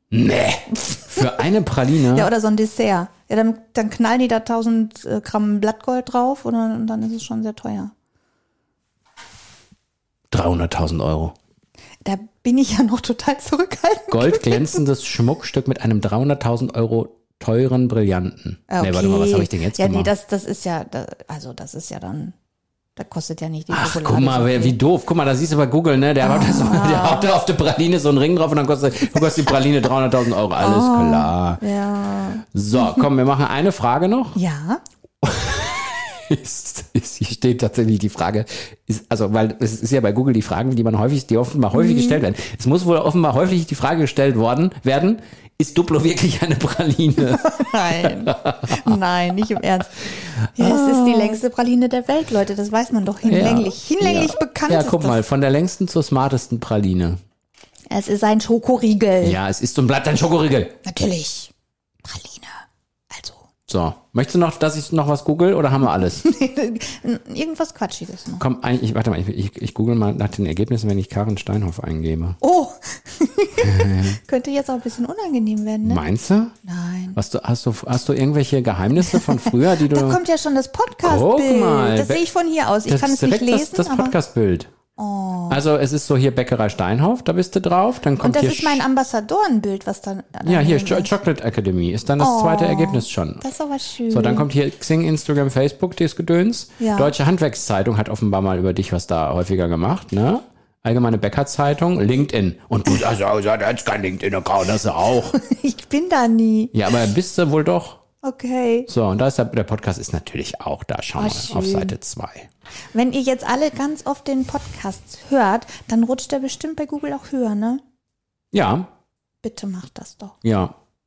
Nee. Für eine Praline? Ja, oder so ein Dessert. Ja, dann, dann knallen die da 1000 äh, Gramm Blattgold drauf und dann, und dann ist es schon sehr teuer. 300.000 Euro. Da bin ich ja noch total zurückhaltend. Goldglänzendes Schmuckstück mit einem 300.000 Euro teuren Brillanten. Ah, Nee, warte mal, was habe ich denn jetzt Ja, gemacht? nee, das, das ist ja, da, also das ist ja dann, da kostet ja nicht die Ach, Schokolade. Ah. guck mal, so wer, wie viel. doof. Guck mal, da siehst du bei Google, ne? Der, haut, da so, der haut da auf die Praline so einen Ring drauf und dann kostet, dann kostet die Praline 300.000 Euro. Alles Ah. klar. Ja. So, komm, wir machen eine Frage noch. Ja. Ist, ist, hier steht tatsächlich die Frage, ist, also, weil es ist ja bei Google die Fragen, die man häufig, die offenbar häufig gestellt werden. Es muss wohl offenbar häufig die Frage gestellt worden werden, ist Duplo wirklich eine Praline? Nein. Nein, nicht im Ernst. Ja, es ist die längste Praline der Welt, Leute. Das weiß man doch hinlänglich. Hinlänglich ja. bekannt Ja, ist guck das. mal, von der längsten zur smartesten Praline. Es ist ein Schokoriegel. Ja, es ist und bleibt ein Schokoriegel. Natürlich. Praline. Also. So, möchtest du noch, dass ich noch was google oder haben wir alles? Irgendwas Quatschiges noch. Komm, ein- ich, warte mal, ich, ich, ich google mal nach den Ergebnissen, wenn ich Karin Steinhoff eingebe. Oh, könnte jetzt auch ein bisschen unangenehm werden, ne? Meinst du? Nein. Hast du, hast du, hast du irgendwelche Geheimnisse von früher, die du. Da kommt ja schon das Guck mal, Podcast-Bild. Das wer- sehe ich von hier aus. Ich das kann ist es nicht direkt lesen, Das, das aber. Oh. Podcast-Bild. Also, es ist so hier Bäckerei Steinhoff, da bist du drauf, dann kommt Und das hier. ist mein Sch- Ambassadorenbild, was dann. ja, hier daneben Cho- ist. Chocolate Academy ist dann das zweite Ergebnis schon. Oh. Das ist aber schön. So, dann kommt hier Xing, Instagram, Facebook, dieses Gedöns. Ja. Deutsche Handwerkszeitung hat offenbar mal über dich was da häufiger gemacht, ne? Allgemeine Bäckerzeitung, LinkedIn. Und also, du sagst, ja, du hast kein LinkedIn-Account, das auch. ich bin da nie. Ja, aber bist du wohl doch. Okay. So, und da ist der, der Podcast ist natürlich auch da. Schau Ah, mal auf schön. Seite 2. Wenn ihr jetzt alle ganz oft den Podcast hört, dann rutscht der bestimmt bei Google auch höher, ne? Ja, Bitte macht das doch. ja.